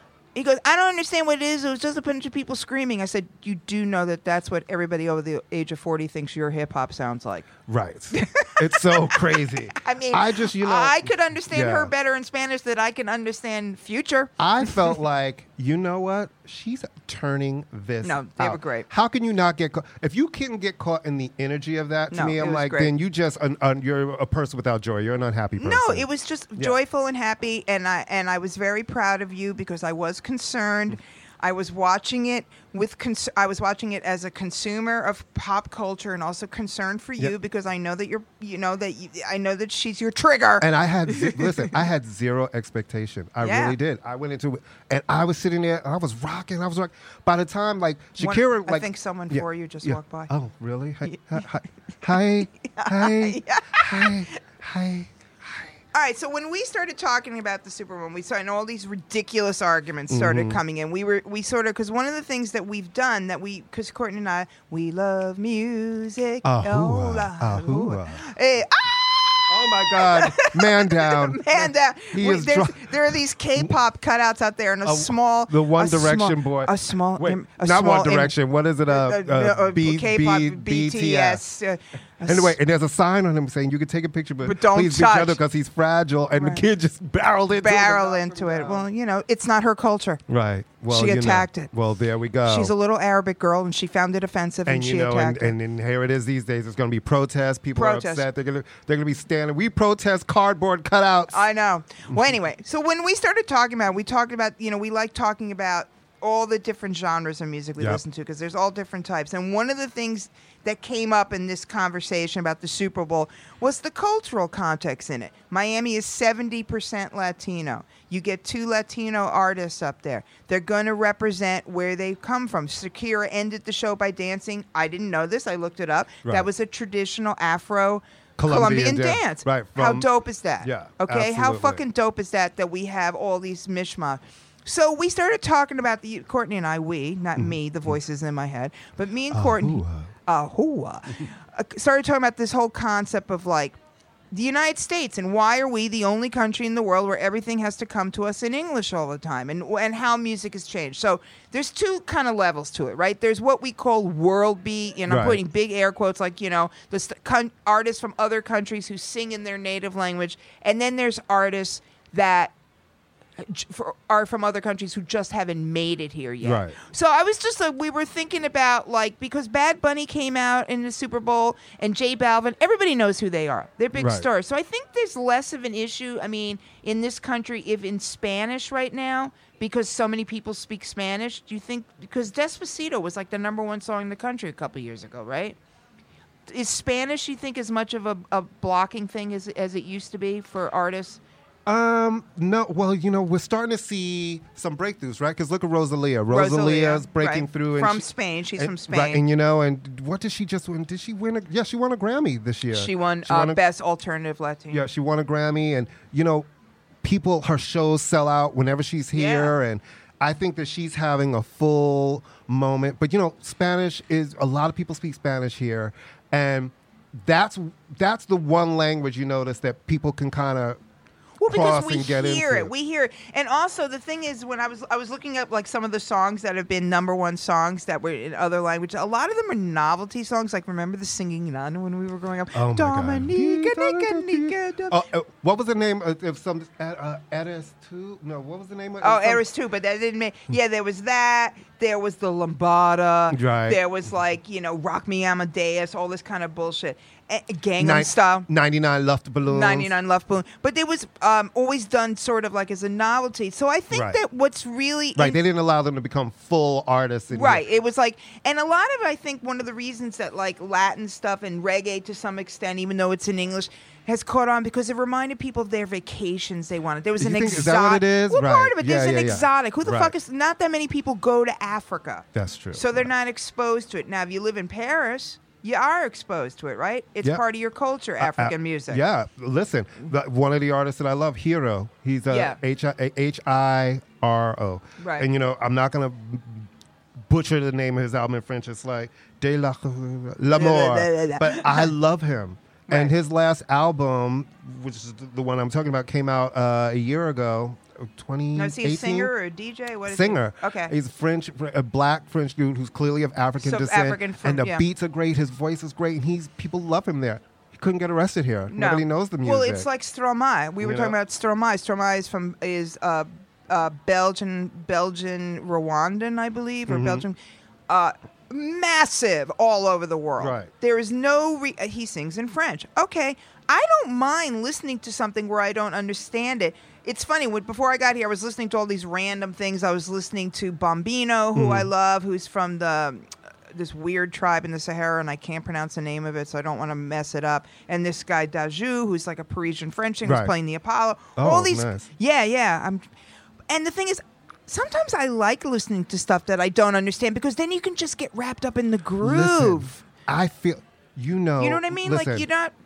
he goes i don't understand what it is it was just a bunch of people screaming i said you do know that that's what everybody over the age of 40 thinks your hip-hop sounds like right. it's so crazy. I mean, I just you know I could understand yeah. her better in Spanish than I can understand future. I felt like you know what? She's turning this. No, they were out. great. How can you not get caught? If you couldn't get caught in the energy of that, to No, me, it I'm was like, great. then you just an, un you're a person without joy. You're an unhappy person. No, it was just joyful and happy, and I and I was very proud of you because I was concerned. I was watching it with cons- I was watching it as a consumer of pop culture and also concerned for you Yep. because I know that you're you know that you, I know that she's your trigger. And I had ze- listen, I had zero expectation. I Yeah. really did. I went into it, and I was sitting there, and I was rocking. I was rocking. By the time, like One- Shakira, I like think someone Yeah, for you just yeah. walked by. Oh, really? Hi, hi, hi, hi, hi, hi. All right, so when we started talking about the Superwoman, we saw and all these ridiculous arguments started Mm-hmm. coming in. We were we sort of because one of the things that we've done that we because Courtney and I we love music. Ahua, la, ahua. Eh, ah, Oh my God, man down. and uh, He we- is there's- dry- there are these K-pop cutouts out there, and a A- small the One a small- Direction boy. a small Wait, im- a not small One im- Direction. what is it? Uh, uh, uh, uh, B- K-pop B- BTS. uh, a s- Anyway, and there's a sign on him saying you can take a picture, but, But don't please touch." be gentle because he's fragile. And Right. the kid just barreled into barrel him. into it. Well, you know, it's not her culture. Right. Well, She you know. attacked it. Well, there we go. She's a little Arabic girl, and she found it offensive, and, and you she know, attacked. and, it. and, and here it is these days. It's going to be protests. People Protests. are upset. They're going to they're going to be standing. We protest cardboard cutouts. I know. Well, anyway, so when we started talking about, it, we talked about, you know, we like talking about all the different genres of music we Yep. listen to because there's all different types. And one of the things that came up in this conversation about the Super Bowl was the cultural context in it. Miami is 70% Latino. You get two Latino artists up there. They're going to represent where they've come from. Shakira ended the show by dancing. I didn't know this. I looked it up. That Right. was a traditional Afro Colombian, Colombian dance. dance. Right, How from- dope is that? Yeah, Okay. How absolutely. fucking dope is that that we have all these mishmash? So we started talking about the Courtney and I. We, not Mm-hmm. me, the voices in my head, but me and Courtney. Ahua. uh, started talking about this whole concept of like the United States and why are we the only country in the world where everything has to come to us in English all the time and and how music has changed. So there's two kind of levels to it, right? There's what we call world beat, and I'm Right. putting big air quotes like you know the st- con- artists from other countries who sing in their native language, and then there's artists that j- for, are from other countries who just haven't made it here yet. Right. So I was just like, we were thinking about like because Bad Bunny came out in the Super Bowl and J Balvin, everybody knows who they are. They're big Right. stars. So I think there's less of an issue. I mean, in this country, if in Spanish right now, because so many people speak Spanish, do you think because Despacito was like the number one song in the country a couple years ago, right? Is Spanish you think as much of a, a blocking thing as as it used to be for artists? Um, no, well, you know, we're starting to see some breakthrougs, right? Because look at Rosalia. Rosalia, Rosalia's breaking right. through. And From Spain. She's and- from Right, Spain. and you know, and what did she just win? Did she win a, yeah, she won a Grammy this year. She won, uh, a- best alternative Latino. Yeah, she won a Grammy, and you know, people her shows sell out whenever she's Yeah. here, and I think that she's having a full moment. But you know, Spanish is a lot of people speak Spanish here, and that's that's the one language you notice that people can kind of Well, cross because we and get hear into. it, we hear it, and also the thing is, when I was I was looking up like some of the songs that have been number one songs that were in other languages. A lot of them are novelty songs. Like remember the singing nun when we were growing up. Oh my Dominica, God. Nica, Nica, Dom- Uh, uh, what was the name of, of some uh, uh, Eris two? No, what was the name of? Oh, some- Eris too, but that didn't make. Hmm. Yeah, there was that. There was the Lambada. Right. There was like you know, Rock Me Amadeus, all this kind of bullshit, A- Gangnam Nin- Style. Ninety nine left balloons. 99 Love Balloon. But it was um, always done sort of like as a novelty. So I think Right. that what's really Right, in- they didn't allow them to become full artists. in- Right. It was like, and a lot of, I think, one of the reasons that like Latin stuff and reggae to some extent, even though it's in English, has caught on because it reminded people of their vacations they wanted. There was You an think- exotic. is that what it is? Well, part Right. of it. Yeah, There's an yeah, yeah. exotic. Who the Right. fuck is, not that many people go to Africa. That's true. So they're Right. not exposed to it. Now, if you live in Paris, you are exposed to it, right? It's Yeah. part of your culture, African Uh, music. Yeah, listen, the, one of the artists that I love, Hero. He's Yeah. a H I H I R O. Right. And you know, I'm not gonna butcher the name of his album in French. It's like De La L'amour, but I love him. Right. And his last album, which is the one I'm talking about, came out uh, a year ago, 2018. Now, is he a singer or a DJ? What is he? singer. Okay. He's French, a black French dude who's clearly of African So descent. African Fr- and the yeah. beats are great. His voice is great, and he's people love him there. He couldn't get arrested here. Nobody knows the music. Well, it's like Stromae. We were You talking know? about Stromae. Stromae is from is uh, uh, Belgian, Belgian, Rwandan, I believe, Mm-hmm. or Belgium. Uh, massive all over the world. Right. There is no. Re- uh, he sings in French. Okay, I don't mind listening to something where I don't understand it. It's funny. When, before I got here, I was listening to all these random things. I was listening to Bombino, who Mm. I love, who's from the uh, this weird tribe in the Sahara, and I can't pronounce the name of it, so I don't want to mess it up. And this guy Daju, who's like a Parisian French, and Right. who's playing the Apollo. Oh, all these, nice. yeah, yeah. I'm, and the thing is, sometimes I like listening to stuff that I don't understand because then you can just get wrapped up in the groove. I feel you know. you know what I mean? listen, like you're not.